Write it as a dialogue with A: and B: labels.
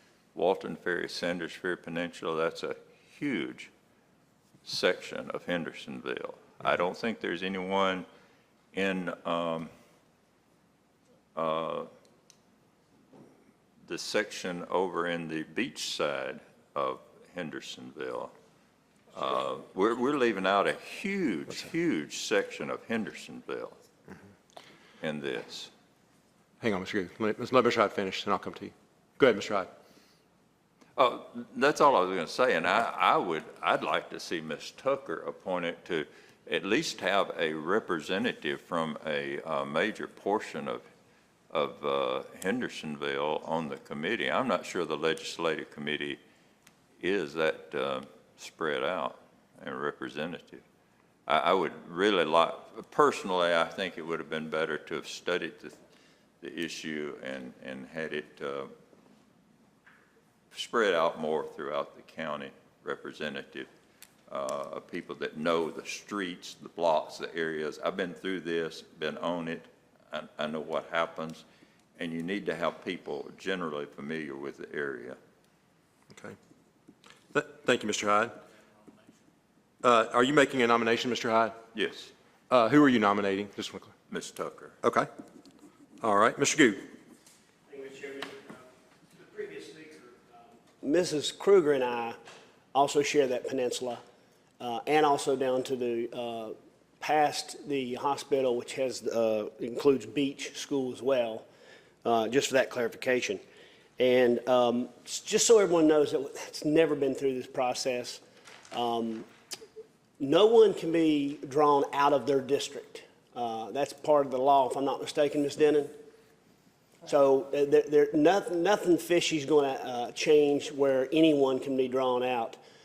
A: Walton Ferry, Sanders Ferry Peninsula? That's a huge section of Hendersonville. I don't think there's anyone in um, uh, the section over in the beach side of Hendersonville. Uh, We're, we're leaving out a huge, huge section of Hendersonville in this.
B: Hang on, Mr. Goode. Let me- let's let Mr. Hyde finish, and I'll come to you. Go ahead, Mr. Hyde.
A: Oh, that's all I was going to say, and I, I would, I'd like to see Ms. Tucker appointed to at least have a representative from a uh, major portion of, of uh, Hendersonville on the committee. I'm not sure the legislative committee is that uh, spread out and representative. I, I would really like, personally, I think it would have been better to have studied the, the issue and, and had it uh, spread out more throughout the county representative uh, of people that know the streets, the blocks, the areas. I've been through this, been on it, I, I know what happens. And you need to have people generally familiar with the area.
B: Okay. Th- Thank you, Mr. Hyde. Uh, Are you making a nomination, Mr. Hyde?
A: Yes,
B: Uh, Who are you nominating? Just one,
A: Ms. Tucker.
B: okay. All right, Mr. Goode.
C: Thank you, Mr. Chairman. Uh, to The previous speaker. um, Mrs. Kruger and I also share that peninsula, uh, and also down to the, uh, past the hospital, which has, uh, includes Beach School as well, uh, just for that clarification. And um, s- just so everyone knows that it's never been through this process, um, no one can be drawn out of their district. Uh, That's part of the law, if I'm not mistaken, Ms. Denon? So uh, there, there, nothing, nothing fishy's going to uh, change where anyone can be drawn out.